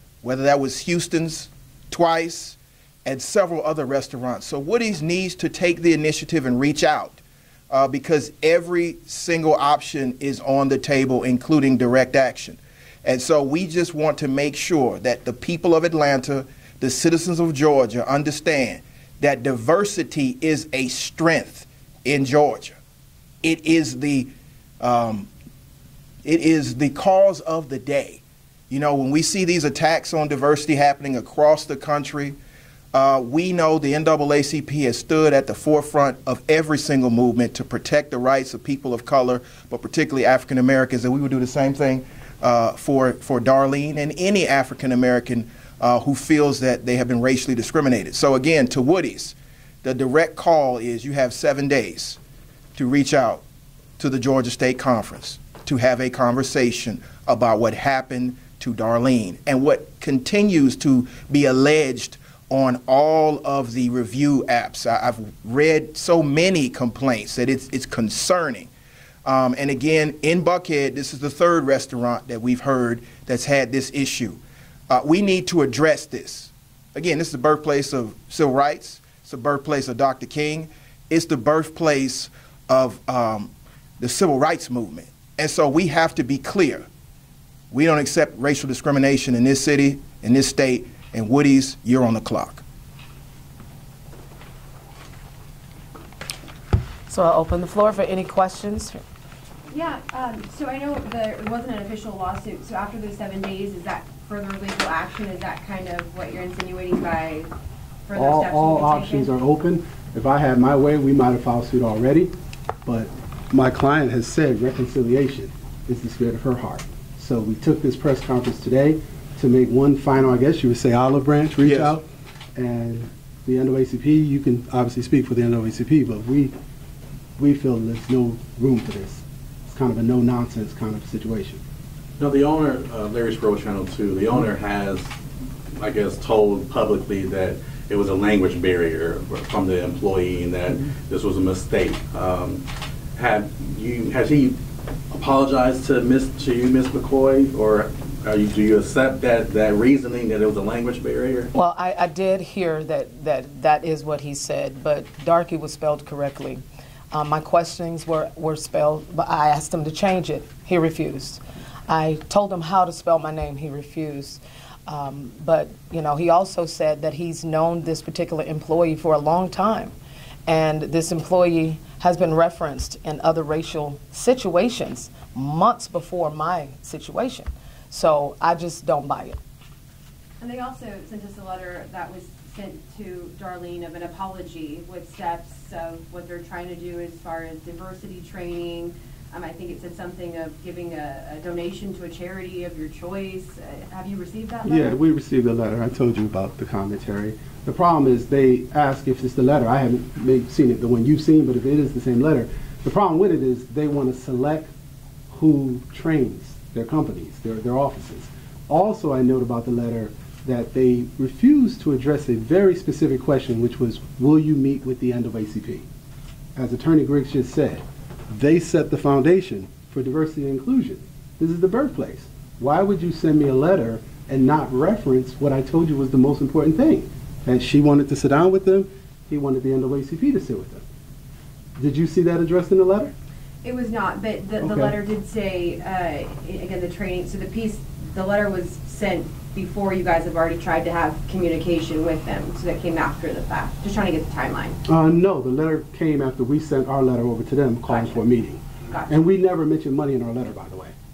whether that was Houston's twice and several other restaurants. So Woody's needs to take the initiative and reach out uh, because every single option is on the table, including direct action. And so we just want to make sure that the people of Atlanta, the citizens of Georgia, understand that diversity is a strength in Georgia. It is the um, it is the cause of the day. You know, when we see these attacks on diversity happening across the country, uh, we know the NAACP has stood at the forefront of every single movement to protect the rights of people of color, but particularly African Americans, and we would do the same thing uh, for, for Darlene and any African American uh, who feels that they have been racially discriminated. So, again, to Woody's, the direct call is you have seven days to reach out to the Georgia State Conference to have a conversation about what happened to Darlene and what continues to be alleged on all of the review apps. I, have read so many complaints that it's, it's concerning. Um, and again, in Buckhead, this is the third restaurant that we've heard that's had this issue. Uh, we need to address this. Again, this is the birthplace of civil rights. It's the birthplace of Dr. King. It's the birthplace of um, the civil rights movement. And so we have to be clear we don't accept racial discrimination in this city, in this state, and Woody's, you're on the clock. So I'll open the floor for any questions. Yeah, um, so I know there wasn't an official lawsuit, so after those seven days, is that further legal action? Is that kind of what you're insinuating by further all, steps all options taken? are open. If I had my way, we might have filed suit already, but my client has said reconciliation is the spirit of her heart. So we took this press conference today to make one final, I guess you would say, olive branch, reach Yes. out. And the NAACP, you can obviously speak for the NAACP, but we, we feel there's no room for this. It's kind of a no-nonsense kind of situation. No, the owner, uh, Larry Sproul Channel 2, the owner has, I guess, told publicly that it was a language barrier from the employee and that this was a mistake. Um, Have you, has he apologized to Miss, to you, Ms. McCoy? Or are you, do you accept that, that reasoning that it was a language barrier? Well, I, I did hear that, that that is what he said, but Darky was spelled correctly. Um, my questions were, were spelled, but I asked him to change it. He refused. I told him how to spell my name. He refused. Um, but, you know, he also said that he's known this particular employee for a long time. And this employee has been referenced in other racial situations months before my situation. So I just don't buy it. And they also sent us a letter that was sent to Darlene of an apology with steps of what they're trying to do as far as diversity training. Um, I think it said something of giving a, a donation to a charity of your choice. Uh, Have you received that letter? Yeah, we received a letter. I told you about the commentary. The problem is they ask if it's the letter. I haven't seen it, the one you've seen, but if it is the same letter, the problem with it is they want to select who trains their companies, their, their offices. Also, I note about the letter that they refused to address a very specific question, which was, will you meet with the NAACP? As Attorney Griggs just said, they set the foundation for diversity and inclusion. This is the birthplace. Why would you send me a letter and not reference what I told you was the most important thing? That she wanted to sit down with them, he wanted the NAACP to sit with them. Did you see that addressed in the letter? It was not, but the, the letter did say, uh, again, the training, so the piece, the letter was sent before you guys have already tried to have communication with them, so that came after the fact. Just trying to get the timeline. Uh, no, the letter came after we sent our letter over to them calling Gotcha. for a meeting. Gotcha. And we never mentioned money in our letter, by the way.